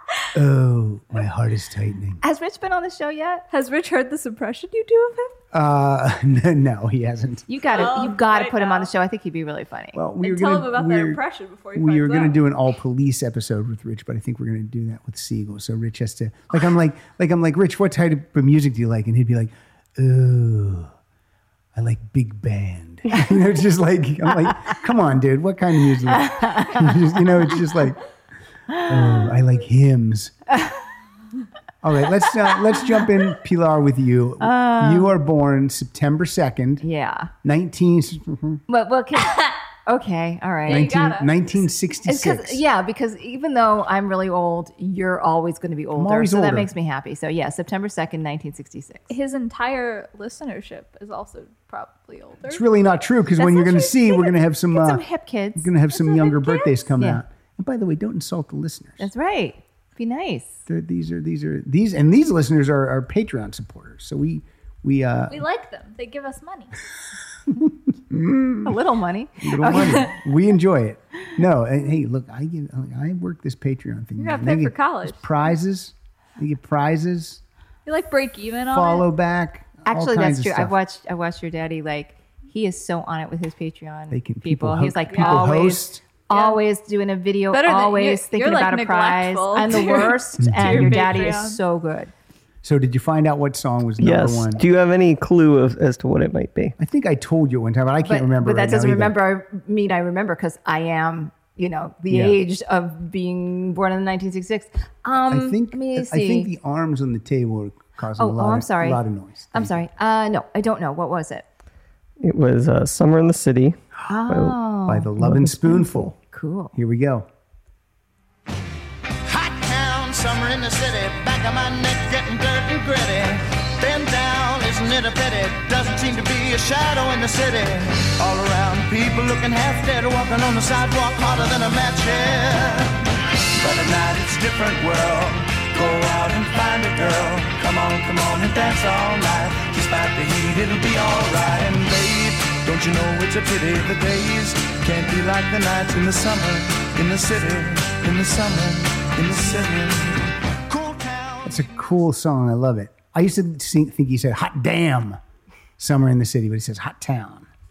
oh, my heart is tightening. Has Rich been on the show yet? Has Rich heard this impression you do of him? Uh, no, no, he hasn't. You gotta, Oh, you gotta right put him on now. the show. I think he'd be really funny. Well, Uh, we and were tell gonna, him about we that were- impression before he We finds were going to out. do an all police episode with Rich, but I think we're going to do that with Siegel. So Rich has to like I'm like like I'm like Rich, what type of music do you like? And he'd be like, "Oh, I like big band." you know, it's just like I'm like, "Come on, dude, what kind of music?" you know, it's just like, "Oh, I like hymns." All right, let's uh, let's jump in, Pilar, with you. Oh. you are born September second, Yeah. nineteen But well, 'cause- okay, all right. 19 gotta. 1966. Because yeah, because even though I'm really old, you're always going to be older, always so that older. makes me happy. So yeah, September second, nineteen sixty six. His entire listenership is also probably older. It's really not true because when That's you're not going to true. see, Get we're going to it- have some Get uh, some hip kids. going to have some younger what I birthdays coming Yeah. out. And by the way, don't insult the listeners. That's right. Be nice. They're- these are these are these and these listeners are our Patreon supporters. So we we uh We like them. They give us money. A Mm. little money. little money. we enjoy it. No, and hey, look, I give I work this Patreon thing. You're gonna And pay they for get college. prizes. They get prizes. We like break even on Follow back. all Oh, Actually, that's kinds of true. I stuff. watched. I watched your daddy. Like he is so on it with his Patreon. They can people. people He's ho- like people always. host. Always doing a video, Better than- always you're- thinking you're, like, about a prize. neglectful I'm the to your- worst, and your your daddy Patreon. is so good. So did you find out what song was number yes. one? Do you have any clue of, as to what it might be? I think I told you one time, but I can't but, remember. but that right now doesn't either. remember I mean I remember because I am you know the Yeah. age of being born in 1966. Um, I think let me I see. think the arms on the table are causing oh, a oh, lot. I'm of- sorry. A lot of noise. I'm sorry. Uh, no, I don't know. What was it? It was uh, Summer in the City. By the Love and Spoonful. Oh, Cool. Here we go. Hot town, summer in the city, back of my neck getting dirt and gritty. Bend down, isn't it a pity? Doesn't seem to be a shadow in the city. All around, people looking half dead, walking on the sidewalk harder than a match here. But at night it's a different world. Go out and find a girl. Come on, come on and dance all night. Despite the heat, it'll be alright. And babe, don't you know it's a pity the days can't be like the nights in the summer, in the city, in the summer, in the city. Cool town. It's a cool song. I love it. I used to sing, think he said "hot damn" somewhere in the city, but he says "hot town."